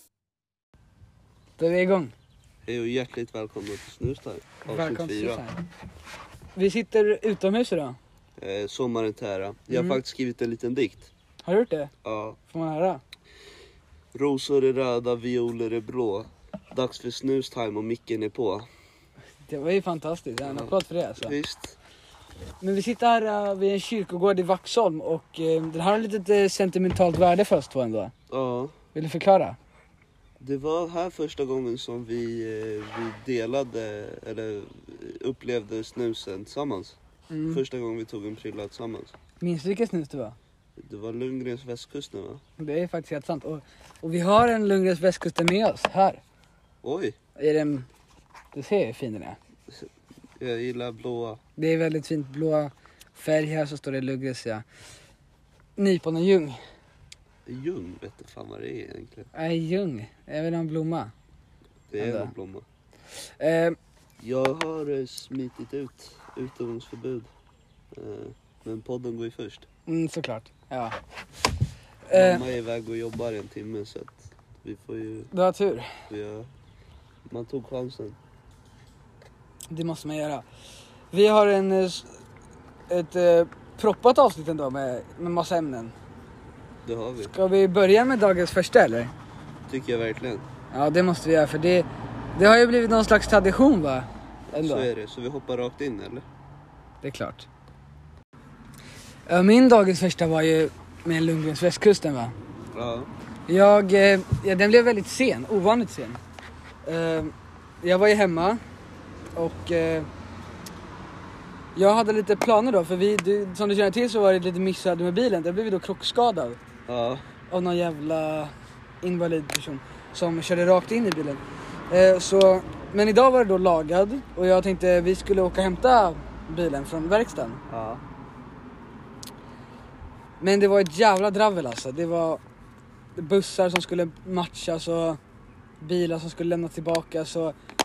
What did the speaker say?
Då är vi igång. Hej och hjärtligt välkomna till Snustar, avsnitt Välkommen till 4. Snustime. Vi sitter utomhus idag. Eh, sommaren till ära. Jag har Mm. faktiskt skrivit en liten dikt. Har du gjort det? Ja. Får man höra? Rosor är röda, violer är blå. Dags för snustime och micken är på. Det var ju fantastiskt. En applåd för det alltså. Visst? Men vi sitter här uh, vid en kyrkogård i Vaxholm och uh, den här har ett litet eh, sentimentalt värde för oss två ändå. Ja. Vill du förklara? Det var här första gången som vi, eh, vi delade, eller upplevde snusen tillsammans. Mm. Första gången vi tog en prilla tillsammans. Minns du vilken snus det var? Det var Lundgrens västkusten va? Det är faktiskt helt sant. Och, och vi har en Lundgrens västkusten med oss här. Oj! Är den... Du ser hur fin den är. Jag gillar blåa. Det är väldigt fint blå färg här så står det Lugges ja. Nyponenljung. Ljung vet du fan vad det är egentligen. Nej, ljung. Jag vill ha en blomma. Det är Vänta. en blomma. Eh, Jag har eh, smitit ut utegångsförbud. Eh, Men podden går ju först. mm, såklart. Ja. Eh, Mamma är iväg och jobbar en timme så att vi får ju... du har tur. Vi har, man tog chansen. Det måste man göra. Vi har en, eh, s- ett eh, proppat avsnitt ändå med, med massa ämnen. Det har vi. Ska vi börja med dagens första eller? Tycker jag verkligen. Ja, det måste vi göra för det, det har ju blivit någon slags tradition va? Ändå. Så är det. Så vi hoppar rakt in eller? Det är klart. Ja, Min dagens första var ju med Lundgrens västkusten va? Ja. Jag, eh, ja, den blev väldigt sen, ovanligt sen. Eh, jag var ju hemma och eh, jag hade lite planer då för vi, du, som du känner till så var det lite missöde med bilen. Där blev vi då krockskadad Ja. av någon jävla invalid person som körde rakt in i bilen. Eh, så, men idag var det då lagad och jag tänkte vi skulle åka och hämta bilen från verkstaden. Ja. Men det var ett jävla dravel alltså. Det var bussar som skulle matchas och bilar som skulle lämnas tillbaka. Så